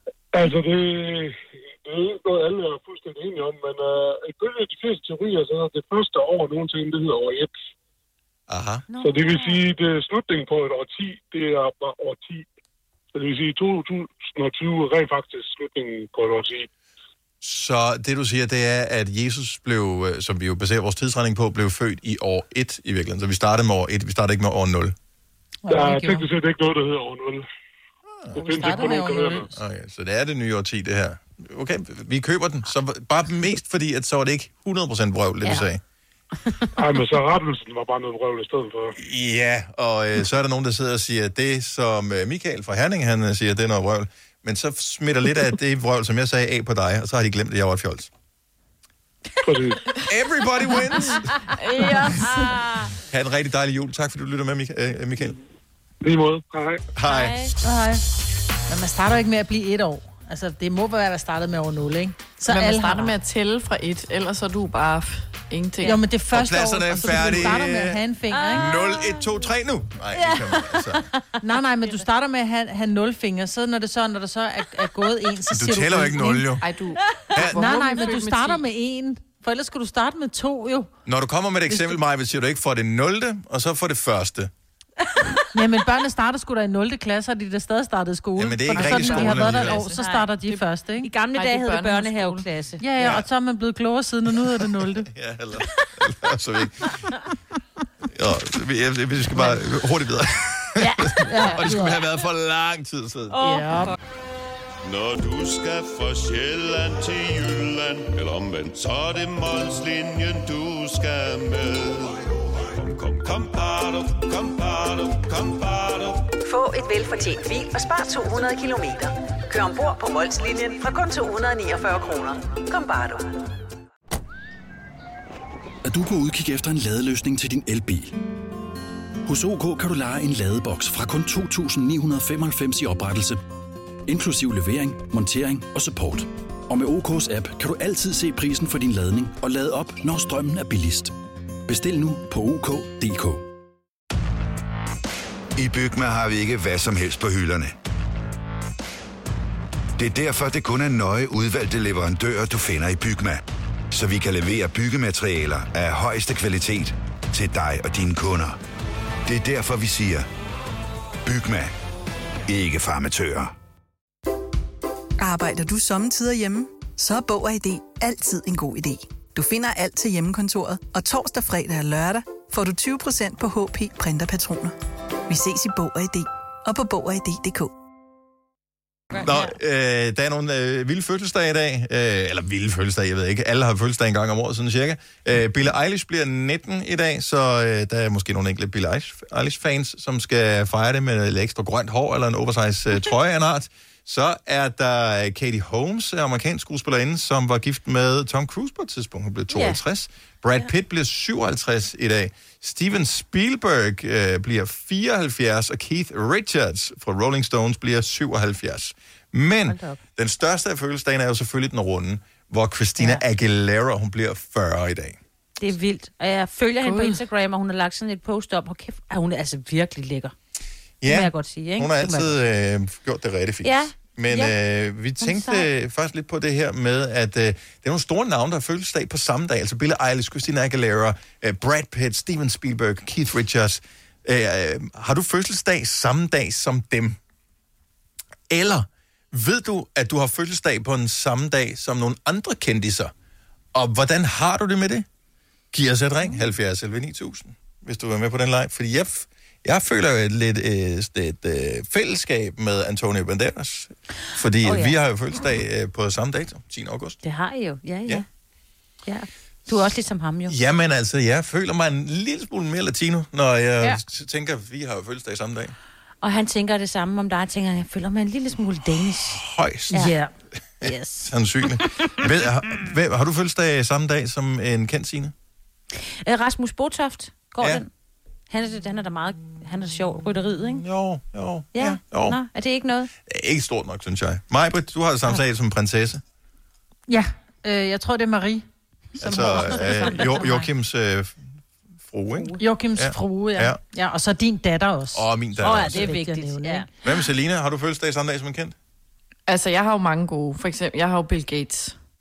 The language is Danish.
Altså, det, det er ikke noget, alle er fuldstændig enige om, men uh, ifølge de fleste teorier, så er det første år nogensinde, det hedder år 1. Aha. Så det vil sige, er slutningen på et år 10, det er bare år 10. Så det vil sige, 2020 er rent faktisk slutningen på et år 10. Så det du siger, det er, at Jesus blev, øh, som vi jo baserer vores tidsregning på, blev født i år 1 i virkeligheden. Så vi startede med år 1, vi startede ikke med år 0. Der er teknisk set ikke noget, der hedder år 0. Det findes ikke på nogen. Okay, så det er det nye år 10, det her. Okay, vi køber den. Så bare mest fordi, at så var det ikke 100% vrøvl, det ja. du sagde. Nej, men så rettelsen var bare noget vrøvl i stedet for. Ja, og øh, så er der nogen, der sidder og siger, at det, som øh, Michael fra Herning, han øh, siger, det er noget vrøvl. Men så smitter lidt af det vrøvl, som jeg sagde, af på dig, og så har de glemt, at jeg var et fjols. Everybody wins! ja. Ha' en rigtig dejlig jul. Tak, fordi du lytter med, øh, Michael. Lige måde. Hej. Hej. Hej. Men man starter ikke med at blive et år. Altså, det må være, der startede med år 0, ikke? Så Men man alle starter har- med at tælle fra et, ellers er du bare f- ingenting. Jo, men det første år, er altså, du færdige. starter med at have en finger, ikke? 0, 1, 2, 3 nu. Nej, det kan man altså. Nej, nej, men du starter med at have, have 0 fingre, så når det så, når der så er, er gået en, så Du siger du... tæller jo ikke nul, jo. Ej, du... Nej, nej, men du starter med en. For ellers skulle du starte med to, jo. Når du kommer med et eksempel, Maja, siger du ikke for det 0. og så for det første. Ja, men børnene starter sgu da i 0. klasse, og de der stadig startede i skole. Jamen, det er ikke Og rigtig sådan, når de har skole været der et år, så starter de først, ikke? I gamle dage hed det børnehaveklasse. Ja, ja, og så er man blevet klogere siden, og nu er det 0. Ja, eller, eller så vi ikke. Jo, vi, vi skal bare hurtigt videre. Ja. og det skulle have været for lang tid siden. Ja. Når du skal fra Sjælland til Jylland Eller omvendt, så er det Molslinjen, du skal med Kom, bado, kom, bado, kom, bado. Få et velfortjent bil og spar 200 kilometer. Kør ombord på Molslinjen fra kun 249 kroner. Kom bare du. Er du på udkig efter en ladeløsning til din elbil. Hos OK kan du lege en ladeboks fra kun 2.995 i oprettelse, inklusiv levering, montering og support. Og med OK's app kan du altid se prisen for din ladning og lade op, når strømmen er billigst. Bestil nu på OK.dk. I Bygma har vi ikke hvad som helst på hylderne. Det er derfor, det kun er nøje udvalgte leverandører, du finder i Bygma. Så vi kan levere byggematerialer af højeste kvalitet til dig og dine kunder. Det er derfor, vi siger, Bygma. Ikke farmatører. Arbejder du sommetider hjemme? Så er Bog og ID altid en god idé. Du finder alt til hjemmekontoret, og torsdag, fredag og lørdag får du 20% på HP printerpatroner. Vi ses i Bog og ID og på Bog og ID.dk. Nå, øh, der er nogle øh, vilde fødselsdage i dag. Øh, eller vilde fødselsdage, jeg ved ikke. Alle har fødselsdag en gang om året, sådan cirka. Øh, Billie Eilish bliver 19 i dag, så øh, der er måske nogle enkelte Billie Eilish-fans, som skal fejre det med lidt ekstra grønt hår eller en oversize øh, trøje af en art. Så er der Katie Holmes, amerikansk skuespillerinde, som var gift med Tom Cruise på et tidspunkt. Hun blev 62. Brad Pitt bliver 57 i dag. Steven Spielberg øh, bliver 74, og Keith Richards fra Rolling Stones bliver 77. Men den største af fødselsdagen er jo selvfølgelig den runde, hvor Christina ja. Aguilera, hun bliver 40 i dag. Det er vildt. Og jeg følger hende på. Instagram, og hun har lagt sådan et post op. Hold kæft, ah, hun er altså virkelig lækker. Ja, Det må jeg godt sige, ikke? hun har altid øh, gjort det rigtig fint. Ja. Men Ja. øh, vi tænkte faktisk lidt på det her med, at øh, det er nogle store navne, der har fødselsdag på samme dag. Altså Billie Eilish, Christina Aguilera, øh, Brad Pitt, Steven Spielberg, Keith Richards. Øh, øh, har du fødselsdag samme dag som dem? Eller ved du, at du har fødselsdag på en samme dag som nogle andre kendiser? Og hvordan har du det med det? Giv os et ring, 70 11 9000, hvis du vil med på den leg. Fordi jeg, f- jeg føler jo et lidt øh, et, et, øh, fællesskab med Antonio Banderas. Fordi oh, ja. vi har jo fødselsdag øh, på samme dato, 10. august. Det har I jo, ja, ja. Ja. ja. Du er også ligesom ham jo. Jamen altså, jeg føler mig en lille smule mere latino, når jeg Ja. tænker, at vi har jo fødselsdag samme dag. Og han tænker det samme om dig. Jeg tænker, jeg føler mig en lille smule danish. Højst. Ja. Yes. Sandsynligt. Ved, har, har du fødselsdag samme dag som en kendt sine? Rasmus Botoft, går Ja. ja. den? Han er, han er da meget han er sjov, rytteriet, ikke? Jo, jo. Ja, jo. Nå, er det ikke noget? Ikke stort nok, synes jeg. Majbrit, du har det samme sag som prinsesse. Ja, øh, jeg tror, det er Marie. Altså, øh, jo, Joachims øh, frue, ikke? Joachims Ja. ja. frue, ja. Ja. ja. ja. og så din datter også. Og min datter Åh, ja, også. det er vigtigt. Ja. Hvad med Selina? Har du fødselsdag samme dag som en kendt? Altså, jeg har jo mange gode. For eksempel, jeg har jo Bill Gates.